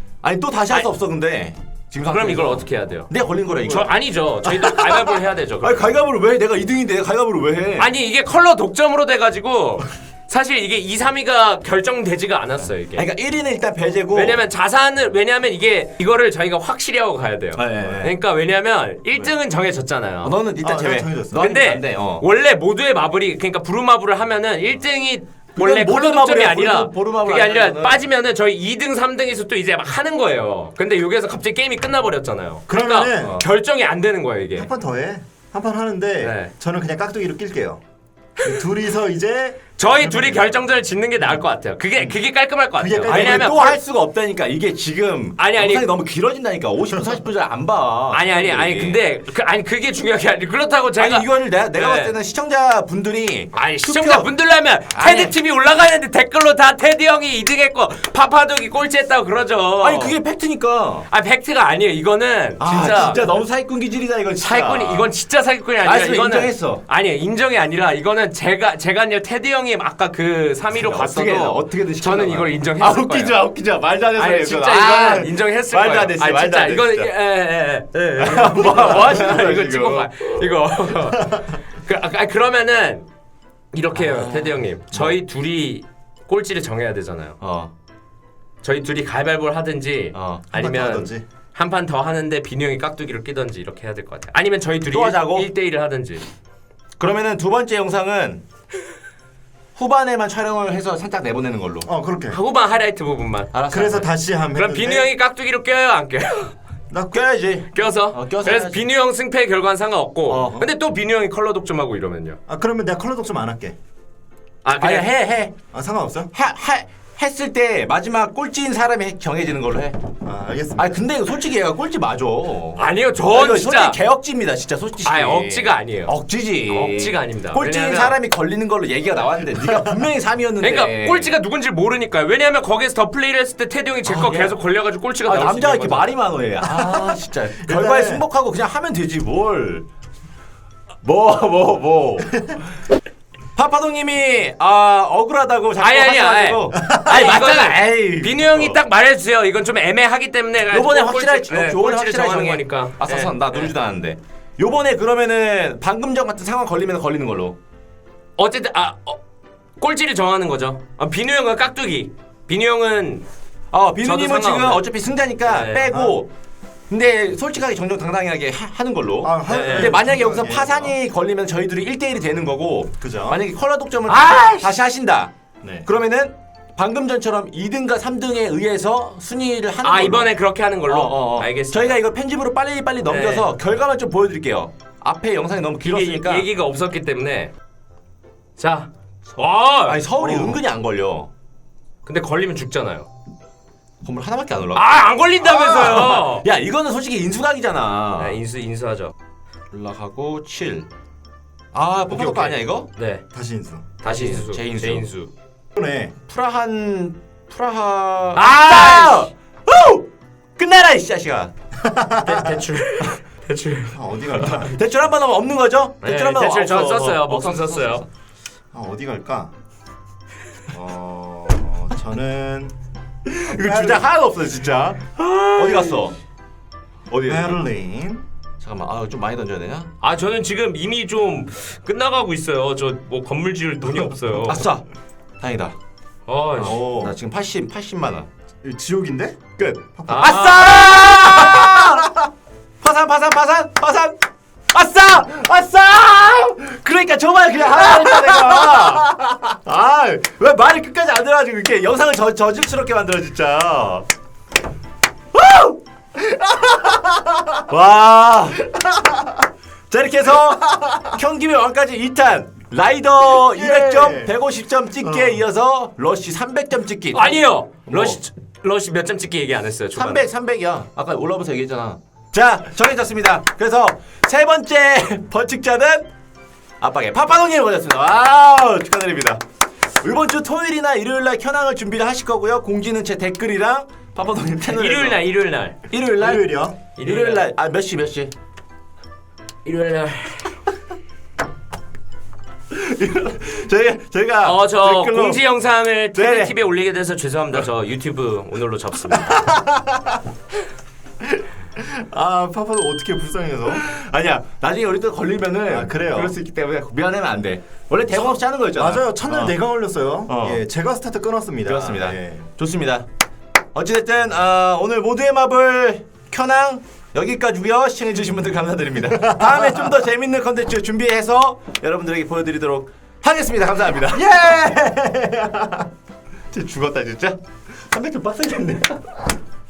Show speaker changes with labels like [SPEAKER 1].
[SPEAKER 1] 아니 또 다시 할 수 없어 근데 지금
[SPEAKER 2] 그럼
[SPEAKER 1] 상태에서.
[SPEAKER 2] 이걸 어떻게 해야 돼요?
[SPEAKER 1] 내가 걸린 거라 이거
[SPEAKER 2] 저 아니죠. 저희도 가위바위보를 해야 되죠.
[SPEAKER 1] 아니
[SPEAKER 2] 그럼.
[SPEAKER 1] 가위바위보를 왜 해? 내가 2등인데 가위바위보를 왜 해?
[SPEAKER 2] 아니 이게 컬러 독점으로 돼가지고 사실 이게 2, 3위가 결정되지가 않았어요 이게.
[SPEAKER 1] 아니, 그러니까 1위는 일단 배제고
[SPEAKER 2] 왜냐면 자산을 왜냐면 이게 이거를 저희가 확실히 하고 가야 돼요.
[SPEAKER 1] 네, 네, 네.
[SPEAKER 2] 그러니까 왜냐면 1등은 정해졌잖아요.
[SPEAKER 1] 어, 너는 일단
[SPEAKER 3] 아,
[SPEAKER 1] 제외
[SPEAKER 3] 내가 정해졌어.
[SPEAKER 1] 너는
[SPEAKER 2] 근데
[SPEAKER 1] 안 돼, 어.
[SPEAKER 2] 원래 모두의 마블이 그러니까 부루마블을 하면은 1등이 원래
[SPEAKER 1] 그건
[SPEAKER 2] 컬러 독점이
[SPEAKER 1] 모르마블이야,
[SPEAKER 2] 아니라 그게 아니라. 빠지면은 저희 2등 3등에서 또 이제 막 하는 거예요. 근데 여기에서 갑자기 게임이 끝나버렸잖아요. 그러니까
[SPEAKER 3] 그러면은
[SPEAKER 2] 어, 결정이 안 되는 거예요 이게.
[SPEAKER 3] 한 판 더 해. 한 판 하는데
[SPEAKER 2] 네.
[SPEAKER 3] 저는 그냥 깍두기로 낄게요. 둘이서 이제
[SPEAKER 2] 저희 둘이 결정전을 짓는 게 나을 것 같아요. 그게 그게 깔끔할 것 같아요. 왜냐면
[SPEAKER 1] 또할 수가 없다니까 이게 지금
[SPEAKER 2] 아니, 아니.
[SPEAKER 1] 영상이 너무 길어진다니까 50분 40분 잘안 봐.
[SPEAKER 2] 아니 아니 아니 근데 그 아니 그게 중요한 게 아니 그렇다고 제가
[SPEAKER 1] 아니 이거를 내가 내가
[SPEAKER 2] 네.
[SPEAKER 1] 봤을 때는 시청자 분들이
[SPEAKER 2] 아니 시청자 분들라면
[SPEAKER 1] 아니.
[SPEAKER 2] 테디 TV 올라가는데 댓글로 다 테디 형이 2등했고 파파독이 꼴찌했다고 그러죠.
[SPEAKER 1] 아니 그게 팩트니까.
[SPEAKER 2] 아 팩트가 아니에요. 이거는
[SPEAKER 1] 아,
[SPEAKER 2] 진짜,
[SPEAKER 1] 진짜 너무 사기꾼 기질이다 이건 진짜.
[SPEAKER 2] 사기꾼이 이건 진짜 사기꾼이 아니라 이거는
[SPEAKER 1] 인정했어.
[SPEAKER 2] 아니 인정이 아니라 이거는 제가 제가요 테디 형이 아까 그 3위로
[SPEAKER 1] 어떻게 어떻게든
[SPEAKER 2] 저는 이걸 인정했을
[SPEAKER 1] 아
[SPEAKER 2] 거예요.
[SPEAKER 1] 웃기지 마 웃기지 마 말도 안 해서
[SPEAKER 2] 아니 진짜
[SPEAKER 1] 이건. 아,
[SPEAKER 2] 인정했을
[SPEAKER 1] 말도
[SPEAKER 2] 거예요.
[SPEAKER 1] 안 됐어,
[SPEAKER 2] 아니,
[SPEAKER 1] 말도
[SPEAKER 2] 진짜
[SPEAKER 1] 안
[SPEAKER 2] 이거
[SPEAKER 1] 됐어.
[SPEAKER 2] 예예예 예.
[SPEAKER 1] 뭐, 뭐 하시는 거야,
[SPEAKER 2] 이거
[SPEAKER 1] 지금?
[SPEAKER 2] 찍어봐. 이거 그, 아, 그러면은 이렇게 해요, 테디 형님. 저희 둘이 꼴찌를 정해야 되잖아요.
[SPEAKER 1] 어.
[SPEAKER 2] 저희 둘이 가위바위보를 하든지
[SPEAKER 1] 어.
[SPEAKER 2] 아니면. 한 판 더 하는데 비누 형이 깍두기를 끼든지 이렇게 해야 될 것 같아요. 아니면 저희 둘이
[SPEAKER 1] 또 하자고?
[SPEAKER 2] 1대1을 하든지.
[SPEAKER 1] 그러면은 두 번째 영상은 후반에만 촬영을 해서 살짝 내보내는 걸로.
[SPEAKER 3] 어 그렇게.
[SPEAKER 2] 후반 하이라이트 부분만.
[SPEAKER 1] 알았어.
[SPEAKER 3] 그래서 다시 함.
[SPEAKER 2] 그럼 비누 형이 깍두기로 껴요, 안 껴요?
[SPEAKER 3] 나
[SPEAKER 1] 껴야지.
[SPEAKER 2] 껴서.
[SPEAKER 1] 어, 껴서
[SPEAKER 2] 그래서
[SPEAKER 1] 해야지.
[SPEAKER 2] 비누 형 승패 결과는 상관없고.
[SPEAKER 1] 어.
[SPEAKER 2] 근데 또 비누 형이 컬러 독점하고 이러면요.
[SPEAKER 3] 아 그러면 내가 컬러 독점 안 할게.
[SPEAKER 2] 아,
[SPEAKER 1] 아니
[SPEAKER 2] 그냥
[SPEAKER 1] 해 해.
[SPEAKER 3] 아 상관없어?
[SPEAKER 1] 하, 하, 했을 때 마지막 꼴찌인 사람이 정해지는 걸로 해.
[SPEAKER 3] 아 알겠습니다.
[SPEAKER 1] 아니 근데 이거 솔직히 얘가 꼴찌 맞아.
[SPEAKER 2] 아니요,
[SPEAKER 1] 아,
[SPEAKER 2] 전
[SPEAKER 1] 이거
[SPEAKER 2] 진짜
[SPEAKER 1] 솔직히 개억지입니다 진짜 솔직히.
[SPEAKER 2] 아니, 억지가 아니에요.
[SPEAKER 1] 억지지.
[SPEAKER 2] 억지가 아닙니다.
[SPEAKER 1] 꼴찌인
[SPEAKER 2] 왜냐면-
[SPEAKER 1] 사람이 걸리는 걸로 얘기가 나왔는데 네가 분명히 3위였는데.
[SPEAKER 2] 그러니까 꼴찌가 누군지 모르니까요. 왜냐하면 거기서 더 플레이를 했을 때 테디 형이 제 거
[SPEAKER 1] 아, 예.
[SPEAKER 2] 계속 걸려가지고 꼴찌가
[SPEAKER 1] 아,
[SPEAKER 2] 나올
[SPEAKER 1] 남자가
[SPEAKER 2] 수
[SPEAKER 1] 이렇게
[SPEAKER 2] 있는
[SPEAKER 1] 말이 많어 얘. 아 진짜 결과에 승복하고 그냥 하면 되지 뭘. 뭐 뭐 뭐. 파파동님이 아 억울하다고 자꾸
[SPEAKER 2] 아니, 아니,
[SPEAKER 1] 하셔가지고
[SPEAKER 2] 아니,
[SPEAKER 1] 아니 맞잖아
[SPEAKER 2] 이거는
[SPEAKER 1] 에이
[SPEAKER 2] 비누 형이 딱 말해주세요. 이건 좀 애매하기 때문에
[SPEAKER 1] 요번에
[SPEAKER 2] 꼴찌-
[SPEAKER 1] 확실할
[SPEAKER 2] 네,
[SPEAKER 1] 요번에 확실할
[SPEAKER 2] 정하는
[SPEAKER 1] 정해.
[SPEAKER 2] 거니까.
[SPEAKER 1] 아 사선
[SPEAKER 2] 네,
[SPEAKER 1] 나
[SPEAKER 2] 네.
[SPEAKER 1] 누르지도 않았는데 요번에 그러면은 방금 전 같은 상황 걸리면 걸리는 걸로
[SPEAKER 2] 어쨌든 아 어, 꼴찌를 정하는 거죠. 아, 비누 형은 깍두기. 비누 형은
[SPEAKER 1] 어 비누님은 지금
[SPEAKER 2] 상관없네.
[SPEAKER 1] 어차피 승자니까
[SPEAKER 2] 네.
[SPEAKER 1] 빼고 근데 솔직하게 정정당당하게 하, 는 걸로
[SPEAKER 3] 아, 하-
[SPEAKER 2] 네.
[SPEAKER 1] 근데 만약에 여기서
[SPEAKER 3] 예.
[SPEAKER 1] 파산이 걸리면 저희들이 1대1이 되는 거고
[SPEAKER 3] 그죠?
[SPEAKER 1] 만약에 컬러 독점을
[SPEAKER 2] 아이씨.
[SPEAKER 1] 다시 하신다
[SPEAKER 3] 네.
[SPEAKER 1] 그러면은 방금 전처럼 2등과 3등에 의해서 순위를 하는
[SPEAKER 2] 아
[SPEAKER 1] 걸로.
[SPEAKER 2] 이번에 그렇게 하는 걸로.
[SPEAKER 1] 어, 어, 어.
[SPEAKER 2] 알겠습니다.
[SPEAKER 1] 저희가 이거 편집으로 빨리 빨리 넘겨서
[SPEAKER 2] 네.
[SPEAKER 1] 결과만 좀 보여드릴게요. 앞에 영상이 너무 길었으니까.
[SPEAKER 2] 얘기 가 없었기 때문에. 자. 아
[SPEAKER 1] 아니 서울이
[SPEAKER 3] 어.
[SPEAKER 1] 은근히 안 걸려.
[SPEAKER 2] 근데 걸리면 죽잖아요.
[SPEAKER 1] 건물 하나밖에 안 올라.
[SPEAKER 2] 아안 걸린다면서요.
[SPEAKER 1] 야 이거는 솔직히 인수각이잖아.
[SPEAKER 2] 네, 인수 인수하죠.
[SPEAKER 1] 올라가고 7. 아
[SPEAKER 3] 오케이,
[SPEAKER 1] 퍼퍼도 거
[SPEAKER 3] 오케이.
[SPEAKER 1] 아니야 이거?
[SPEAKER 2] 네.
[SPEAKER 3] 다시 인수.
[SPEAKER 2] 다시 인수.
[SPEAKER 1] 재인수.
[SPEAKER 2] 재인수.
[SPEAKER 3] 네.
[SPEAKER 1] 프라한 프라하.
[SPEAKER 2] 아!
[SPEAKER 1] 후! 끝나라 이 자식아.
[SPEAKER 2] 대, 대출. 대출.
[SPEAKER 3] 아, 어디 갈까?
[SPEAKER 1] 대출 한 번 하면 없는 거죠?
[SPEAKER 2] 네,
[SPEAKER 1] 대출 한 번
[SPEAKER 2] 대출 저
[SPEAKER 1] 없어,
[SPEAKER 2] 썼어요.
[SPEAKER 1] 없어,
[SPEAKER 2] 썼어요.
[SPEAKER 3] 아, 어디 갈까? 어, 저는
[SPEAKER 1] 이거 주제 하나도 없어 진짜. 어디 갔어? 어디?
[SPEAKER 3] 베를린.
[SPEAKER 1] 잠깐만. 아 좀 많이 던져야 되냐?
[SPEAKER 2] 아 저는 지금 이미 좀 끝나가고 있어요. 저 뭐 건물 지을 돈이 없어요.
[SPEAKER 1] 아싸. 다행이다.
[SPEAKER 2] 아, 씨.
[SPEAKER 3] 오,
[SPEAKER 1] 나 지금 80 80만 원.
[SPEAKER 3] 이거 지옥인데?
[SPEAKER 1] 끝.
[SPEAKER 2] 아.
[SPEAKER 1] 아싸! 파산 파산 파산 파산. 아싸! 아싸! 그러니까 저말 그냥 하라 했다 내가. 아, 왜 말이 끝까지 안 들어가지고 이렇게 영상을 저, 저질스럽게 만들어 진짜. 우! 와. 자 이렇게 해서 경기의 왕까지 2탄 라이더 200점, 150점 찍기에
[SPEAKER 3] 어.
[SPEAKER 1] 이어서 러쉬 300점 찍기.
[SPEAKER 2] 아니에요. 러시 러시 몇 점 찍기 얘기 안 했어요. 초반에.
[SPEAKER 1] 300, 300이야. 아까 올라오면서 얘기했잖아. 자, 정해졌습니다. 그래서 세 번째 벌칙자는 아빠의 파파동님을 걸렸습니다. 와우, 축하드립니다. 이번 주 토요일이나 일요일 날 현황을 준비를 하실 거고요. 공지는 제 댓글이랑 파파동님 채널에
[SPEAKER 2] 일요일 날 일요일 날
[SPEAKER 1] 일요일 날
[SPEAKER 3] 일요일이요?
[SPEAKER 1] 일요일 날 아 몇 시 몇 시?
[SPEAKER 2] 일요일 날.
[SPEAKER 1] 저희 저희가
[SPEAKER 2] 어 저
[SPEAKER 1] 댓글로
[SPEAKER 2] 공지 영상을
[SPEAKER 1] 네네.
[SPEAKER 2] TV에 올리게 돼서 죄송합니다. 저 유튜브 오늘로 접습니다.
[SPEAKER 3] 아, 파파도 어떻게 불쌍해서?
[SPEAKER 1] 아니야. 나중에 우리 또 걸리면은
[SPEAKER 3] 아, 그래요?
[SPEAKER 1] 그럴 수 있기 때문에 미안하면 안 돼. 원래 대본 없이 하는 거였잖아.
[SPEAKER 3] 맞아요. 첫날
[SPEAKER 1] 어.
[SPEAKER 3] 내가 올렸어요.
[SPEAKER 1] 어.
[SPEAKER 3] 예, 제가 스타트 끊었습니다.
[SPEAKER 1] 그렇습니다.
[SPEAKER 3] 예.
[SPEAKER 1] 좋습니다. 어찌됐든 어, 오늘 모두의 마블 켜낭 여기까지고요. 시청해주신 분들 감사드립니다. 다음에 좀 더 재밌는 컨텐츠 준비해서 여러분들에게 보여드리도록 하겠습니다. 감사합니다. 예! 진짜 죽었다 진짜. 한백 좀 빡세겠네.